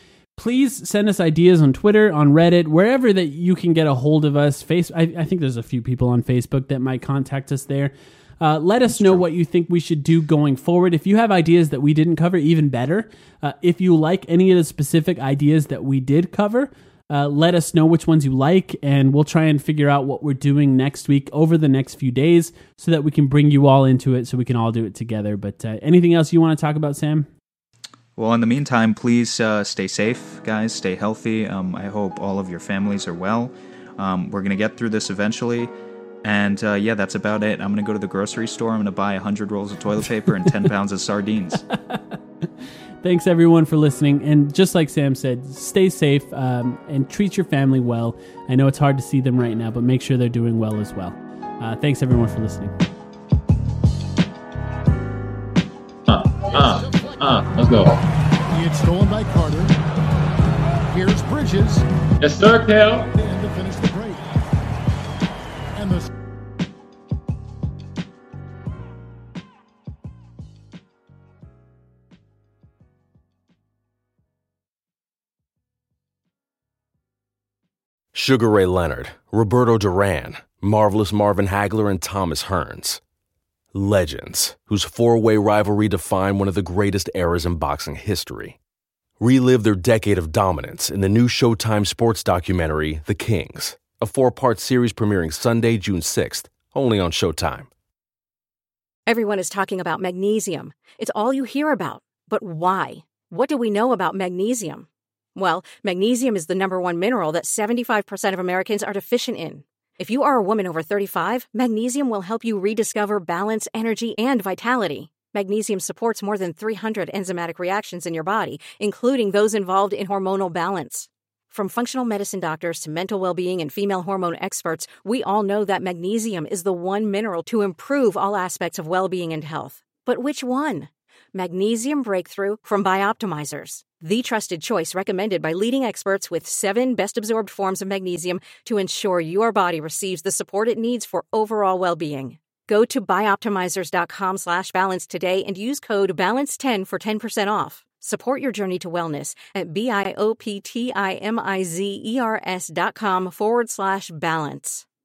Please send us ideas on Twitter, on Reddit, wherever that you can get a hold of us. Face, I, I think there's a few people on Facebook that might contact us there. Uh, let us know what you think we should do going forward. If you have ideas that we didn't cover, even better. Uh, if you like any of the specific ideas that we did cover, uh, let us know which ones you like, and we'll try and figure out what we're doing next week over the next few days so that we can bring you all into it so we can all do it together. But uh, anything else you want to talk about, Sam? Well, in the meantime, please uh, stay safe, guys. Stay healthy. Um, I hope all of your families are well. Um, we're going to get through this eventually. And uh, yeah, that's about it. I'm going to go to the grocery store. I'm going to buy 100 rolls of toilet paper and 10 pounds of sardines. Thanks everyone for listening. And just like Sam said, stay safe um, and treat your family well. I know it's hard to see them right now, but make sure they're doing well as well. Uh, thanks everyone for listening. Uh, uh, uh, let's go. It's stolen by Carter. Here's Bridges. Yes, sir, Cal. Sugar Ray Leonard, Roberto Duran, Marvelous Marvin Hagler, and Thomas Hearns. Legends, whose four way rivalry defined one of the greatest eras in boxing history. Relive their decade of dominance in the new Showtime sports documentary, The Kings, a four part series premiering Sunday, June 6th, only on Showtime. Everyone is talking about magnesium. It's all you hear about. But why? What do we know about magnesium? Well, magnesium is the number one mineral that 75% of Americans are deficient in. If you are a woman over 35, magnesium will help you rediscover balance, energy, and vitality. Magnesium supports more than 300 enzymatic reactions in your body, including those involved in hormonal balance. From functional medicine doctors to mental well being and female hormone experts, we all know that magnesium is the one mineral to improve all aspects of well being and health. But which one? Magnesium Breakthrough from Bioptimizers, the trusted choice recommended by leading experts with seven best absorbed forms of magnesium to ensure your body receives the support it needs for overall well being. Go to bioptimizers.com slash balance today and use code BALANCE10 for 10% off. Support your journey to wellness at B-I-O-P-T-I-M-I-Z-E-R-S dot com forward slash balance.